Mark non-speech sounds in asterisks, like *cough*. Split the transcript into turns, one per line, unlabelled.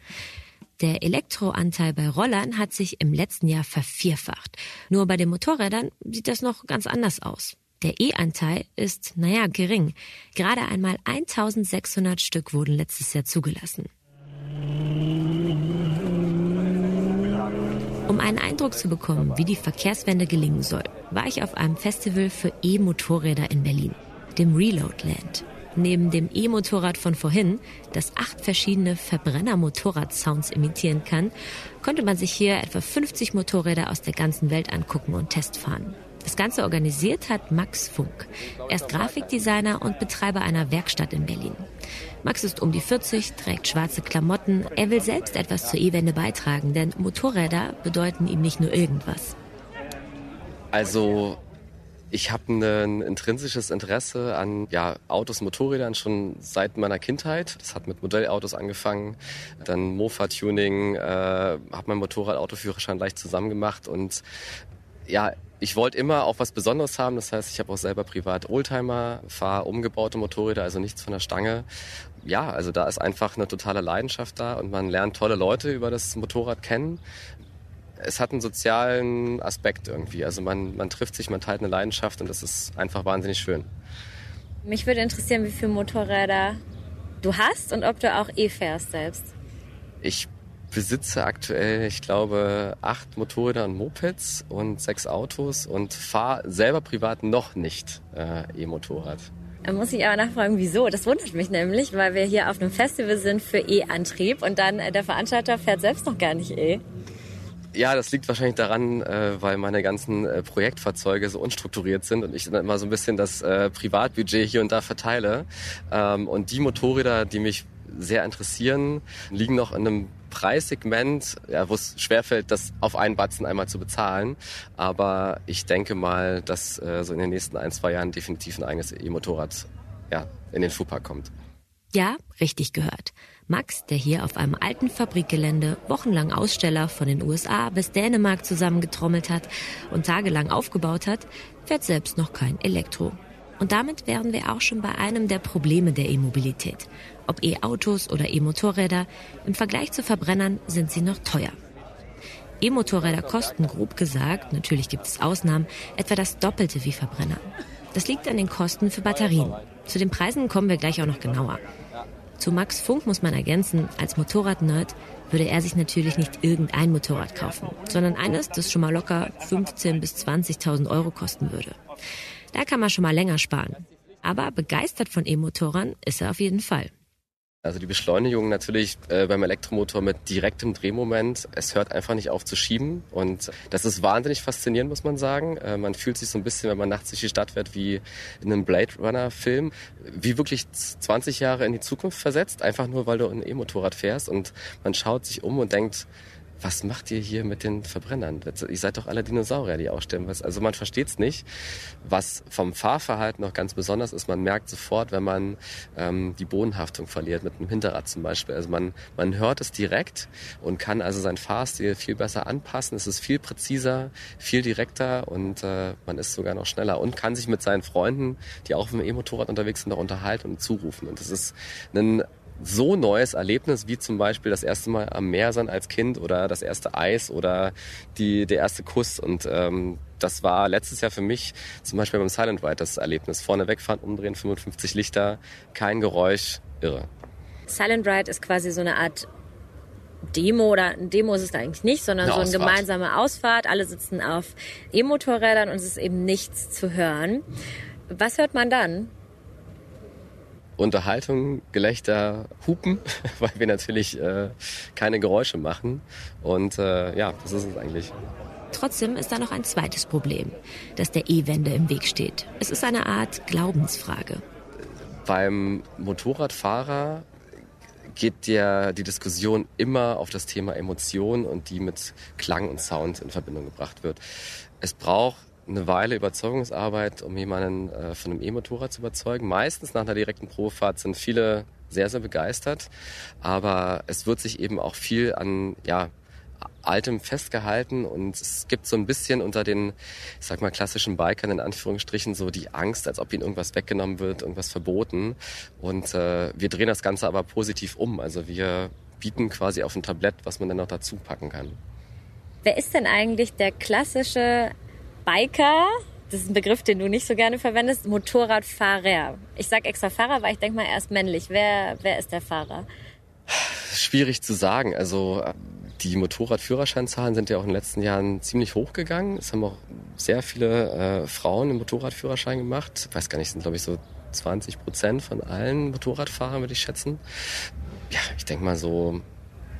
Der Elektroanteil bei Rollern hat sich im letzten Jahr vervierfacht. Nur bei den Motorrädern sieht das noch ganz anders aus. Der E-Anteil ist, naja, gering. Gerade einmal 1600 Stück wurden letztes Jahr zugelassen. Um einen Eindruck zu bekommen, wie die Verkehrswende gelingen soll, war ich auf einem Festival für E-Motorräder in Berlin, dem Reloadland neben dem E-Motorrad von vorhin, das acht verschiedene Verbrenner-Motorrad-Sounds imitieren kann, konnte man sich hier etwa 50 Motorräder aus der ganzen Welt angucken und testfahren. Das Ganze organisiert hat Max Funk. Er ist Grafikdesigner und Betreiber einer Werkstatt in Berlin. Max ist um die 40, trägt schwarze Klamotten. Er will selbst etwas zur E-Wende beitragen, denn Motorräder bedeuten ihm nicht nur irgendwas.
Also ich habe ein intrinsisches Interesse an ja, Autos, Motorrädern schon seit meiner Kindheit. Das hat mit Modellautos angefangen, dann Mofa-Tuning, äh, habe mein Motorrad-Autoführerschein leicht zusammen gemacht und ja, ich wollte immer auch was Besonderes haben. Das heißt, ich habe auch selber privat Oldtimer, fahre umgebaute Motorräder, also nichts von der Stange. Ja, also da ist einfach eine totale Leidenschaft da und man lernt tolle Leute über das Motorrad kennen es hat einen sozialen Aspekt irgendwie. Also man, man trifft sich, man teilt eine Leidenschaft und das ist einfach wahnsinnig schön.
Mich würde interessieren, wie viele Motorräder du hast und ob du auch E fährst selbst.
Ich besitze aktuell, ich glaube, acht Motorräder und Mopeds und sechs Autos und fahre selber privat noch nicht äh, E-Motorrad.
Da muss ich aber nachfragen, wieso? Das wundert mich nämlich, weil wir hier auf einem Festival sind für E-Antrieb und dann äh, der Veranstalter fährt selbst noch gar nicht E.
Ja, das liegt wahrscheinlich daran, äh, weil meine ganzen äh, Projektfahrzeuge so unstrukturiert sind und ich dann immer so ein bisschen das äh, Privatbudget hier und da verteile. Ähm, und die Motorräder, die mich sehr interessieren, liegen noch in einem Preissegment, ja, wo es schwerfällt, das auf einen Batzen einmal zu bezahlen. Aber ich denke mal, dass äh, so in den nächsten ein, zwei Jahren definitiv ein eigenes E-Motorrad ja, in den Fuhrpark kommt.
Ja, richtig gehört. Max, der hier auf einem alten Fabrikgelände wochenlang Aussteller von den USA bis Dänemark zusammengetrommelt hat und tagelang aufgebaut hat, fährt selbst noch kein Elektro. Und damit wären wir auch schon bei einem der Probleme der E-Mobilität. Ob E-Autos oder E-Motorräder, im Vergleich zu Verbrennern sind sie noch teuer. E-Motorräder kosten grob gesagt, natürlich gibt es Ausnahmen, etwa das Doppelte wie Verbrenner. Das liegt an den Kosten für Batterien. Zu den Preisen kommen wir gleich auch noch genauer. Zu Max Funk muss man ergänzen, als Motorradnerd würde er sich natürlich nicht irgendein Motorrad kaufen, sondern eines, das schon mal locker 15.000 bis 20.000 Euro kosten würde. Da kann man schon mal länger sparen. Aber begeistert von E-Motorern ist er auf jeden Fall.
Also die Beschleunigung natürlich äh, beim Elektromotor mit direktem Drehmoment. Es hört einfach nicht auf zu schieben und das ist wahnsinnig faszinierend, muss man sagen. Äh, man fühlt sich so ein bisschen, wenn man nachts durch die Stadt fährt, wie in einem Blade Runner Film, wie wirklich 20 Jahre in die Zukunft versetzt, einfach nur weil du ein E-Motorrad fährst und man schaut sich um und denkt, was macht ihr hier mit den Verbrennern? Ihr seid doch alle Dinosaurier, die aussterben. Also man versteht es nicht. Was vom Fahrverhalten noch ganz besonders ist, man merkt sofort, wenn man ähm, die Bodenhaftung verliert, mit einem Hinterrad zum Beispiel. Also man, man hört es direkt und kann also seinen Fahrstil viel besser anpassen. Es ist viel präziser, viel direkter und äh, man ist sogar noch schneller und kann sich mit seinen Freunden, die auch auf dem E-Motorrad unterwegs sind, noch unterhalten und zurufen. Und das ist ein so neues Erlebnis wie zum Beispiel das erste Mal am Meer sein als Kind oder das erste Eis oder die, der erste Kuss. Und ähm, das war letztes Jahr für mich zum Beispiel beim Silent Ride das Erlebnis. Vorne wegfahren, umdrehen, 55 Lichter, kein Geräusch, irre.
Silent Ride ist quasi so eine Art Demo oder ein Demo ist es eigentlich nicht, sondern eine so eine Ausfahrt. gemeinsame Ausfahrt. Alle sitzen auf E-Motorrädern und es ist eben nichts zu hören. Was hört man dann?
Unterhaltung, Gelächter, Hupen, *laughs* weil wir natürlich äh, keine Geräusche machen. Und äh, ja, das ist es eigentlich.
Trotzdem ist da noch ein zweites Problem, das der E-Wende im Weg steht. Es ist eine Art Glaubensfrage.
Beim Motorradfahrer geht ja die Diskussion immer auf das Thema Emotion und die mit Klang und Sound in Verbindung gebracht wird. Es braucht eine Weile Überzeugungsarbeit, um jemanden äh, von einem E-Motorrad zu überzeugen. Meistens nach einer direkten Probefahrt sind viele sehr, sehr begeistert. Aber es wird sich eben auch viel an, ja, Altem festgehalten und es gibt so ein bisschen unter den, ich sag mal, klassischen Bikern in Anführungsstrichen so die Angst, als ob ihnen irgendwas weggenommen wird, irgendwas verboten. Und äh, wir drehen das Ganze aber positiv um. Also wir bieten quasi auf ein Tablett, was man dann noch dazu packen kann.
Wer ist denn eigentlich der klassische Biker, das ist ein Begriff, den du nicht so gerne verwendest, Motorradfahrer. Ich sag extra Fahrer, weil ich denke mal erst männlich. Wer, wer ist der Fahrer?
Schwierig zu sagen. Also die Motorradführerscheinzahlen sind ja auch in den letzten Jahren ziemlich hochgegangen. Es haben auch sehr viele äh, Frauen einen Motorradführerschein gemacht. Ich weiß gar nicht, sind glaube ich so 20 Prozent von allen Motorradfahrern, würde ich schätzen. Ja, ich denke mal so